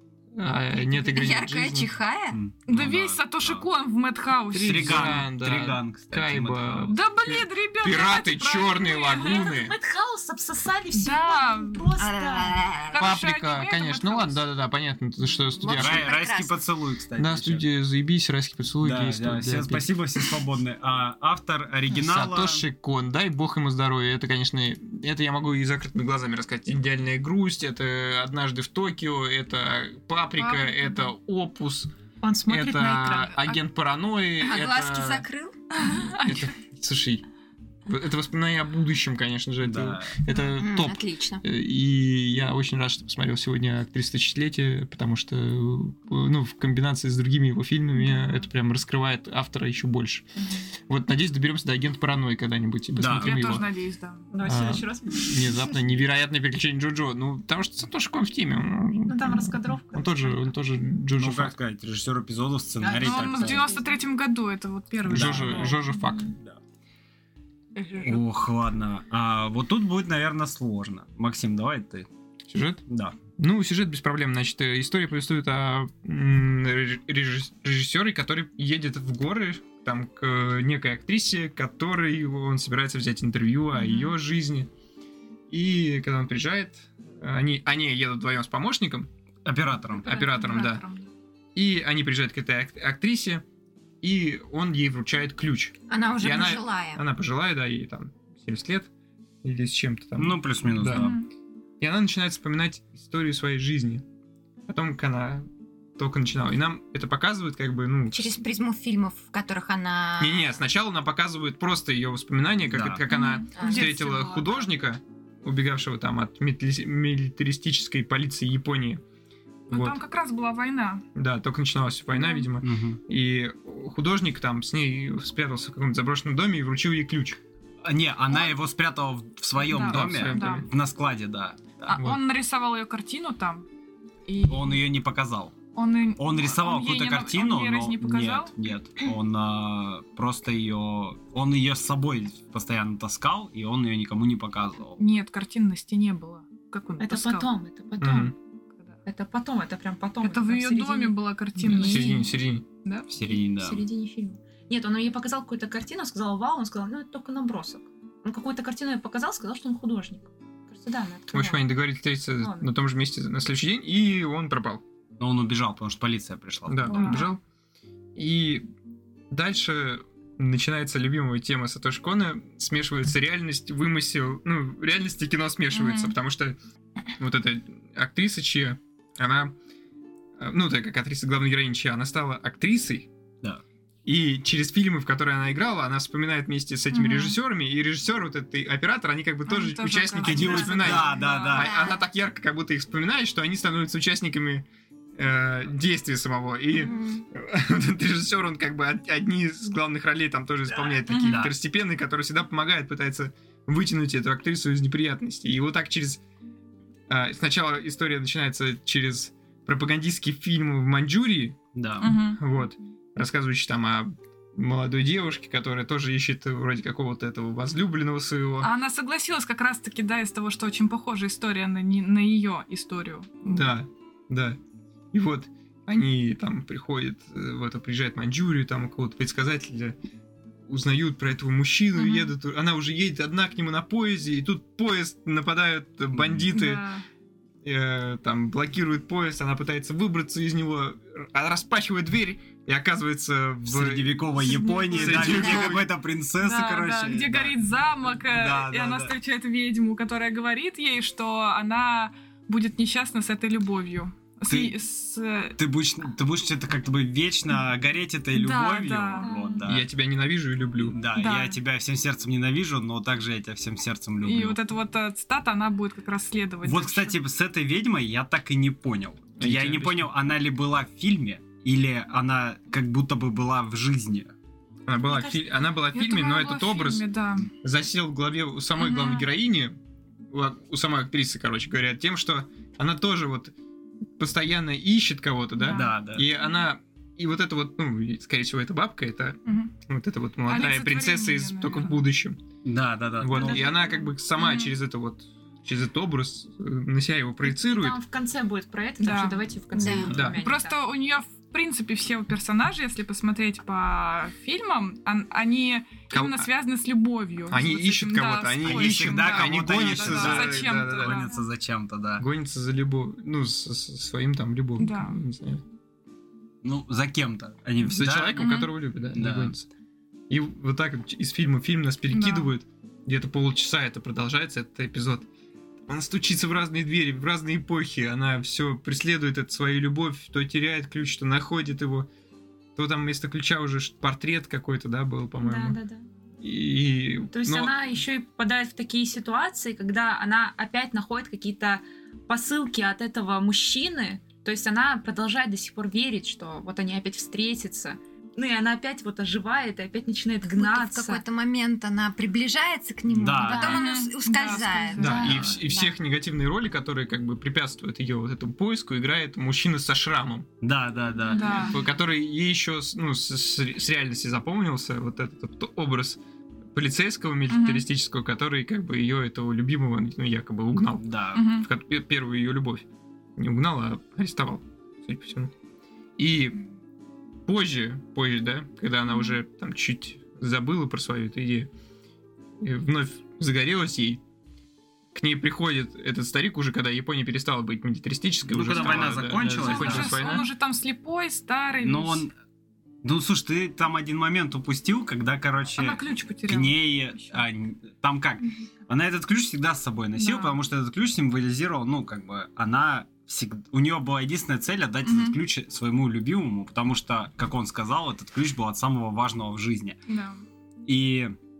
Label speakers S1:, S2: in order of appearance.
S1: А, нет игры, нет
S2: Яркая
S1: жизни.
S2: чихая?
S3: М, ну
S4: Да весь Сатоши Кон в Мэтхаусе.
S1: Три- Триган,
S3: Триган,
S1: да.
S3: Триган, кстати.
S1: Кайба.
S3: Мэтхаус.
S4: Да блин, ребят,
S1: Пираты
S4: давайте правильно.
S1: Черной Лагуны.
S5: Мэтхаус обсосали все.
S4: Да.
S5: Просто.
S2: А-ра-ра-ра-ра.
S4: Хорошо,
S1: Паблика,
S4: аниме,
S1: конечно.
S4: это
S1: Ну ладно,
S4: Мэтхаус.
S1: да-да-да, понятно, что студия.
S2: общем,
S3: Рай- Райский
S2: прекрасно.
S3: поцелуй, кстати.
S1: Да,
S3: еще.
S1: студия заебись, райский поцелуй,
S3: Да,
S1: гей,
S3: да,
S1: студия,
S3: все,
S1: пи-
S3: спасибо, все свободны. А автор оригинала...
S1: Сатоши Кон, дай бог ему здоровья. Это, конечно, это я могу и закрытыми глазами рассказать. Идеальная грусть, это однажды в Токио, это паприка,
S4: Паприка,
S1: это
S4: да.
S1: опус,
S5: Он смотрит на
S1: это
S4: А
S5: экран.
S1: агент паранойи.
S2: А
S1: это-
S2: глазки закрыл?
S1: это- Слушай, это воспоминание о будущем, конечно же, это,
S3: Да.
S1: это
S2: М,
S1: топ.
S2: Отлично.
S1: И я очень рад, что посмотрел сегодня «Актриса тысячелетия», потому что э, ну, в комбинации с другими его фильмами это прям раскрывает автора еще больше. Вот, надеюсь, доберемся до агента паранойи когда-нибудь и
S3: Да.
S1: посмотрим
S4: А, Я
S1: его.
S4: тоже надеюсь, да.
S5: Давай в
S1: А.
S5: Ну, следующий раз.
S1: Внезапно невероятное приключение Джоджо. Ну, потому что Сатоши Кон в теме.
S5: Ну
S1: Ну,
S5: там раскадровка.
S1: Он тоже, он тоже Джоджо
S3: Ну, как
S1: Фак.
S3: сказать, режиссер эпизодов, сценарий.
S4: Ну, он
S3: так сказать.
S4: в 93-м году, это вот первый.
S3: Да.
S1: Джоджо, Джоджо Фак.
S3: Да. Ох, ладно. А вот тут будет, наверное, сложно. Максим, давай ты.
S1: Сюжет?
S3: Да.
S1: Ну, сюжет без проблем. Значит, э, история повествует о м, реж- режисс- режиссере, который едет в горы там к э, некой актрисе, которой он собирается взять интервью о
S5: Мгм.
S1: ее жизни. И когда он приезжает, они, они едут вдвоем с помощником,
S3: Оператором.
S1: оператором, да. И они приезжают к этой ак- актрисе, и он ей вручает ключ.
S2: Она уже
S1: И она-
S2: пожилая.
S1: Она пожилая, да, ей там 70 лет или с чем-то там.
S3: Ну, плюс-минус,
S1: Да.
S3: да.
S4: Мгм.
S1: И она начинает вспоминать историю своей жизни. О том, как она только начинала. И нам это показывает как бы, ну...
S2: Через призму фильмов, в которых она...
S1: Не-не, сначала она показывает просто ее воспоминания, как,
S3: Да.
S1: это- как она
S4: В
S2: А,
S4: детстве
S1: встретила
S4: была.
S1: художника, убегавшего там от митли- милитаристической полиции Японии.
S4: Ну,
S1: вот.
S4: там как раз была война.
S1: Да, только начиналась война,
S4: Да.
S1: видимо.
S3: Мгм.
S1: И художник там с ней спрятался в каком-то заброшенном доме и вручил ей ключ.
S3: А, Не, она его спрятала в, в своем
S4: Да,
S1: в своем
S3: доме.
S4: да.
S3: На складе, да. Да.
S4: А
S1: Вот.
S4: он нарисовал ее картину там. И
S3: Он ее не показал.
S4: А он, и-
S3: Он рисовал
S4: ей
S3: какую-то
S4: не-
S3: картину,
S4: он ей
S3: но
S4: разве не показал?
S3: нет, нет. Он а, просто ее, он ее с собой постоянно таскал, и он ее никому не показывал.
S4: Нет, картин на стене была. Как он
S5: Это
S4: таскал?
S5: потом, это потом.
S1: Мгм.
S4: Когда?
S5: Это потом, это прям потом.
S4: Это в
S5: прям
S4: ее
S5: середине.
S4: доме была
S1: В
S4: картина. на стене.
S1: середине, в середине.
S4: Да?
S3: В середине,
S5: В
S3: да.
S5: середине фильма. Нет, он ей показал какую-то картину, сказал вау, он сказал, ну это только набросок. Он какую-то картину ей показал, сказал, что он художник. Кажется, да, она
S1: В общем,
S5: открывала.
S1: они договорились встретиться
S5: Ладно.
S1: на том же месте на следующий день, и он пропал.
S3: Но он убежал, потому что полиция пришла.
S1: Да, он
S4: Да.
S1: убежал. И дальше начинается любимая тема Сатоши Кона. Смешивается реальность, вымысел. Ну, реальность и кино смешивается,
S5: Мгм.
S1: потому что вот эта актриса Чия, она... э, Ну, так как актриса главной героини Чия, она стала актрисой.
S3: Да.
S1: И через фильмы, в которые она играла, она вспоминает вместе с этими
S5: Мгм.
S1: режиссерами, и режиссер, вот этот и оператор, они как бы
S4: Они
S1: тоже,
S4: тоже
S1: участники
S4: оказались.
S1: этих
S4: Да,
S1: воспоминаний.
S3: Да, да,
S1: А-
S3: да.
S2: Да.
S1: Она так ярко как будто их вспоминает, что они становятся участниками э, действия самого. И
S2: Мгм.
S1: вот этот режиссер, он как бы од- одни из главных ролей там тоже исполняет, такие
S3: Да.
S1: второстепенные, которые всегда помогают, пытается вытянуть эту актрису из неприятностей. И вот так через... а, сначала история начинается через пропагандистский фильм в Маньчжурии,
S3: Да.
S4: Мгм.
S1: вот, рассказывающий там о молодой девушке, которая тоже ищет вроде какого-то этого возлюбленного своего.
S4: А она согласилась как раз-таки, да, из того, что очень похожа история на, не- на ее историю.
S1: Да, да. И вот они там приходят, э, вот а приезжает Маньчжурию, там у кого-то предсказателя, узнают про этого мужчину,
S4: Мгм.
S1: едут, она уже едет одна к нему на поезде, и тут поезд нападают э, бандиты,
S4: Да.
S1: э, там блокируют поезд, она пытается выбраться из него, р- она распахивает дверь, и оказывается в...
S3: В средневековой
S4: Средневековой.
S3: Японии, да, где
S2: Средневековой.
S3: какая-то принцесса,
S4: Да,
S3: короче.
S4: да, где
S3: да.
S4: горит замок, э,
S3: Да,
S4: и
S3: да,
S4: она
S3: да.
S4: встречает ведьму, которая говорит ей, что она будет несчастна с этой любовью. С
S3: Ты-
S4: е- с, э,
S3: Ты будешь, ты будешь это как бы вечно гореть этой
S4: Да,
S3: любовью.
S4: да.
S3: Вот, да.
S1: Я тебя ненавижу и люблю.
S3: Да,
S4: Да.
S3: я тебя всем сердцем ненавижу, но также я тебя всем сердцем люблю.
S4: И вот эта вот э, цитата, она будет как раз следовать.
S3: Ну, Вот,
S4: дальше.
S3: кстати, с этой ведьмой я так и не понял.
S1: А
S3: я
S1: я тебе
S3: не
S1: объясню.
S3: понял, она ли была в фильме, или она как будто бы была в жизни.
S1: Она была,
S5: Мне
S1: в
S5: кажется,
S1: фи- она была в
S4: Я
S1: фильме,
S4: думала,
S1: но
S4: была
S1: этот
S4: в
S1: образ
S4: фильме, да.
S1: засел в голове у самой
S4: Мгм.
S1: главной героини, у, ак- у самой актрисы, короче говоря, тем, что она тоже вот постоянно ищет кого-то, да?
S3: Да, да.
S1: И она... И вот это вот, ну, и, скорее всего, эта бабка, это
S4: Мгм.
S1: вот эта вот молодая
S4: Олицетворение
S1: принцесса из
S4: её,
S1: только в
S4: наверное.
S1: будущем.
S3: Да, да, да.
S1: вот.
S3: Ну,
S1: И она как бы сама
S4: Мгм.
S1: через это вот через этот образ э, на себя его проецирует.
S5: Там в конце будет про это, так
S4: Да.
S5: что давайте в конце.
S2: Да.
S5: будем
S1: Да.
S4: Ну,
S5: помянем,
S4: Просто у нее, в принципе, все персонажи, если посмотреть по фильмам, он- они
S1: Кого-
S4: именно связаны с любовью.
S1: Они
S4: Вот с
S1: ищут
S4: этим, да,
S1: кого-то, они
S4: спойлером,
S3: ищут, да,
S1: они
S3: кого-то
S1: гонятся
S3: ищут, да,
S1: за...
S4: зачем-то,
S1: да, да, да.
S3: Гонятся зачем-то, да.
S1: Гонятся за любовь, ну, со, со своим там любовью.
S4: Да.
S1: не знаю.
S3: Ну, за кем-то. Они
S1: За
S3: всегда...
S1: человеком,
S4: Мгм.
S1: которого любят, да, они
S3: Да.
S1: гонятся. И вот так вот из фильма в фильм нас перекидывают. Где-то полчаса это продолжается, этот эпизод. Она стучится в разные двери, в разные эпохи. Она все преследует эту свою любовь, то теряет ключ, то находит его. То там вместо ключа уже ш- портрет какой-то, да, был,
S5: да. Да,
S1: по-моему.
S5: да, да.
S1: И...
S5: То есть
S1: но-
S5: она еще и попадает в такие ситуации, когда она опять находит какие-то посылки от этого мужчины. То есть она продолжает до сих пор верить, что вот они опять встретятся. Ну и она опять вот оживает и опять начинает
S2: Как будто
S5: гнаться.
S2: В какой-то момент она приближается к нему,
S3: Да.
S2: а потом она
S4: Мгм.
S2: ус- ускользает.
S4: Да,
S1: Да,
S4: Да.
S1: и, вс- и всех негативные роли, которые как бы препятствуют ее вот этому поиску, играет мужчина со шрамом,
S3: Да, да, да.
S4: Да.
S1: который ей еще с- ну, с, с ре- с реальности запомнился, вот этот вот образ полицейского милитаристического, который как бы ее этого любимого ну, якобы угнал.
S3: Да.
S4: Мгм.
S1: В ко- пе- Первую ее любовь. Не угнал, а арестовал, судя по всему. И позже, позже, да, когда она
S4: Мгм.
S1: уже там чуть забыла про свою эту идею, и вновь загорелась ей, к ней приходит этот старик уже, когда Япония перестала быть милитаристической.
S3: Ну,
S1: уже
S3: когда
S1: стала,
S3: война
S1: да, да,
S3: закончилась,
S4: Он,
S3: Закончилась
S4: уже,
S1: война.
S4: он уже там слепой, старый.
S3: Но
S4: весь.
S3: он... Ну, слушай, ты там один момент упустил, когда, короче,
S4: Она ключ
S3: к
S4: потеряла.
S3: ней... а, н- там как? Она этот ключ всегда с собой носила,
S4: Да.
S3: потому что этот ключ символизировал, ну, как бы, она всегда... У нее была единственная цель отдать этот
S4: Мгм.
S3: ключ своему любимому, потому что, как он сказал, этот ключ был от самого важного в жизни.
S4: Да.
S3: И